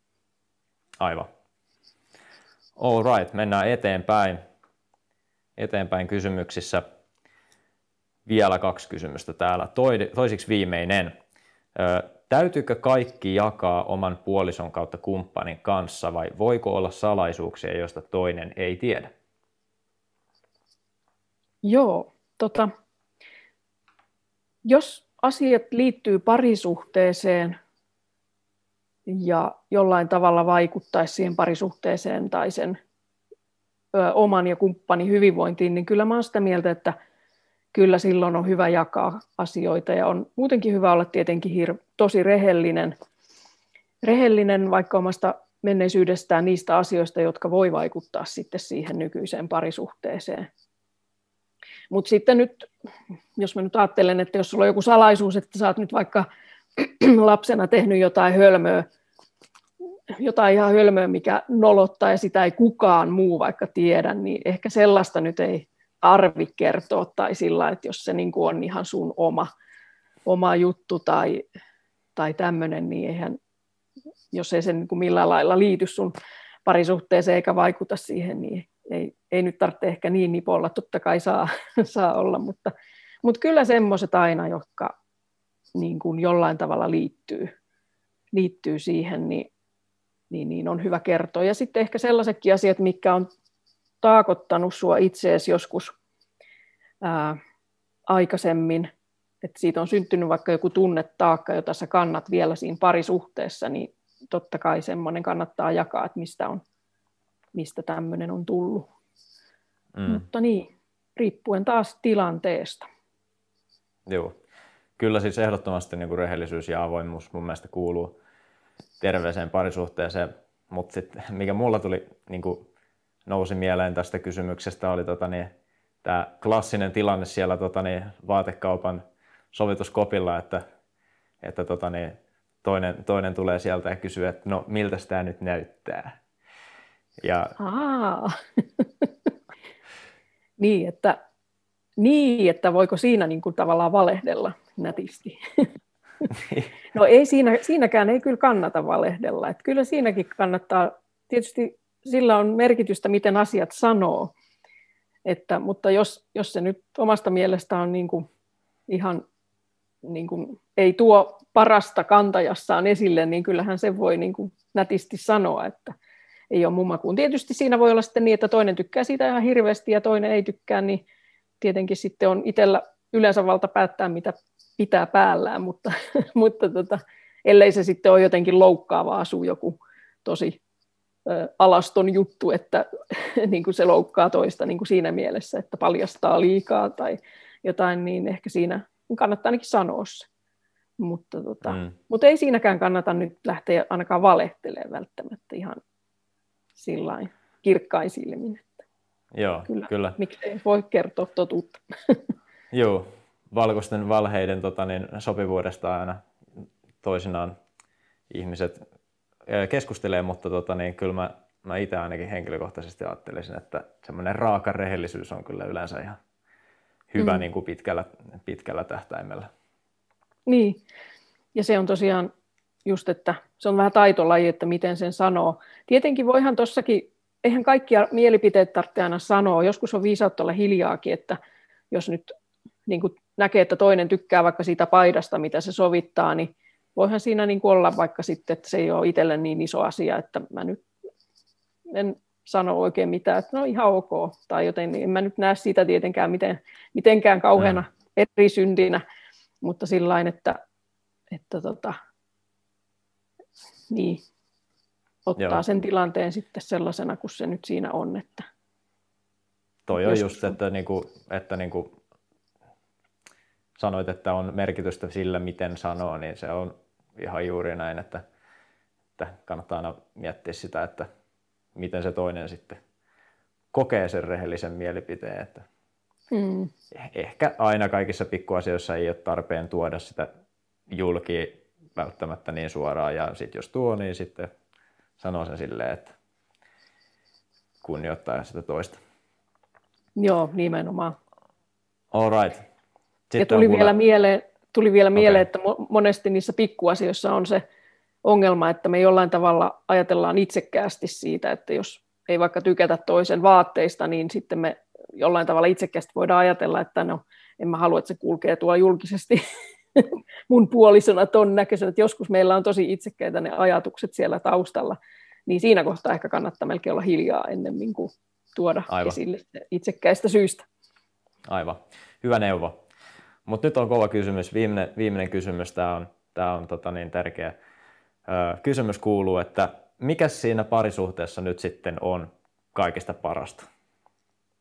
Aivan. All right, mennään eteenpäin. Eteenpäin kysymyksissä. Vielä kaksi kysymystä täällä. Toisiksi viimeinen. Täytyykö kaikki jakaa oman puolison kautta kumppanin kanssa vai voiko olla salaisuuksia, joista toinen ei tiedä? Joo, tota, jos asiat liittyy parisuhteeseen, ja jollain tavalla vaikuttaisi siihen parisuhteeseen tai sen ö, oman ja kumppanin hyvinvointiin, niin kyllä mä olen sitä mieltä, että kyllä silloin on hyvä jakaa asioita ja on muutenkin hyvä olla tietenkin hir- tosi rehellinen, rehellinen vaikka omasta menneisyydestään niistä asioista, jotka voi vaikuttaa sitten siihen nykyiseen parisuhteeseen. Mutta sitten nyt, jos mä nyt ajattelen, että jos sulla on joku salaisuus, että sä oot nyt vaikka lapsena tehnyt jotain hölmöä, jotain ihan hölmöä, mikä nolottaa ja sitä ei kukaan muu vaikka tiedä, niin ehkä sellaista nyt ei arvi kertoa tai sillä, että jos se niin kuin on ihan sun oma, oma juttu tai, tai tämmöinen, niin eihän, jos ei se niin kuin millään lailla liity sun parisuhteeseen eikä vaikuta siihen, niin ei, ei nyt tarvitse ehkä niin nipolla, totta kai saa, saa olla, mutta, mutta kyllä semmoiset aina, jotka niin kuin jollain tavalla liittyy, liittyy siihen, niin, niin, niin on hyvä kertoa. Ja sitten ehkä sellaisetkin asiat, mitkä on taakottanut sua itseesi joskus ää, aikaisemmin, että siitä on syntynyt vaikka joku tunnetaakka, jota sä kannat vielä siinä parisuhteessa, niin totta kai semmoinen kannattaa jakaa, että mistä, on, mistä tämmöinen on tullut. Mm. Mutta niin, riippuen taas tilanteesta. Joo. Kyllä siis ehdottomasti niin kuin rehellisyys ja avoimuus mun mielestä kuuluu terveeseen parisuhteeseen, mutta sitten mikä mulla tuli niin kuin nousi mieleen tästä kysymyksestä oli tota, niin, tämä klassinen tilanne siellä tota, niin, vaatekaupan sovituskopilla, että, että tota, niin, toinen, toinen tulee sieltä ja kysyy, että no miltä tämä nyt näyttää. Ja... niin, että, niin, että voiko siinä niin kuin tavallaan valehdella nätisti. no ei siinä, siinäkään ei kyllä kannata valehdella. Että kyllä siinäkin kannattaa, tietysti sillä on merkitystä, miten asiat sanoo. Että, mutta jos, jos se nyt omasta mielestä on niin kuin ihan niin kuin, ei tuo parasta kantajassaan esille, niin kyllähän se voi niin kuin nätisti sanoa, että ei ole mumma kuin. Tietysti siinä voi olla sitten niin, että toinen tykkää siitä ihan hirveästi ja toinen ei tykkää, niin tietenkin sitten on itsellä yleensä valta päättää, mitä pitää päällään, mutta, mutta tota, ellei se sitten ole jotenkin loukkaava asuu joku tosi alaston juttu, että niin kuin se loukkaa toista niin kuin siinä mielessä, että paljastaa liikaa tai jotain, niin ehkä siinä kannattaa ainakin sanoa se. Mutta, tota, mm. mutta ei siinäkään kannata nyt lähteä ainakaan valehtelemaan välttämättä ihan sillain kirkkain silmin. Että Joo, kyllä. kyllä. Miksei voi kertoa totuutta. Joo, valkoisten valheiden tota, niin, sopivuudesta aina toisinaan ihmiset keskustelee, mutta tota, niin, kyllä mä, mä itse ainakin henkilökohtaisesti ajattelisin, että semmoinen raaka rehellisyys on kyllä yleensä ihan hyvä mm. niin kuin pitkällä, pitkällä tähtäimellä. Niin, ja se on tosiaan just, että se on vähän taitolaji, että miten sen sanoo. Tietenkin voihan tuossakin, eihän kaikkia mielipiteet tarvitse aina sanoa, joskus on viisautta olla hiljaakin, että jos nyt niin kuin näkee, että toinen tykkää vaikka siitä paidasta, mitä se sovittaa, niin voihan siinä niin kuin olla vaikka sitten, että se ei ole itselle niin iso asia, että mä nyt en sano oikein mitään, että no ihan ok, tai joten en mä nyt näe sitä tietenkään miten, mitenkään kauheana eri syndinä, mutta sillä että, että tota, niin, ottaa Joo. sen tilanteen sitten sellaisena kuin se nyt siinä on. Että Toi on just, että, niinku, että niinku sanoit, että on merkitystä sillä, miten sanoo, niin se on ihan juuri näin, että, että kannattaa aina miettiä sitä, että miten se toinen sitten kokee sen rehellisen mielipiteen. Että mm. Ehkä aina kaikissa pikkuasioissa ei ole tarpeen tuoda sitä julki välttämättä niin suoraan, ja sitten jos tuo, niin sitten sanoo sen silleen, että kunnioittaa sitä toista. Joo, nimenomaan. All right. Sitten ja tuli vielä mieleen, tuli vielä mieleen, että monesti niissä pikkuasioissa on se ongelma, että me jollain tavalla ajatellaan itsekkäästi siitä, että jos ei vaikka tykätä toisen vaatteista, niin sitten me jollain tavalla itsekkäästi voidaan ajatella, että no, en mä halua, että se kulkee tuolla julkisesti mun puolisona ton näköisenä, että joskus meillä on tosi itsekkäitä ne ajatukset siellä taustalla, niin siinä kohtaa ehkä kannattaa melkein olla hiljaa ennemmin kuin tuoda Aivan. esille itsekkäistä syystä. Aivan. Hyvä neuvo. Mutta nyt on kova kysymys. Viimeinen, viimeinen kysymys, tämä on, tää on tota niin tärkeä. Kysymys kuuluu, että mikä siinä parisuhteessa nyt sitten on kaikista parasta?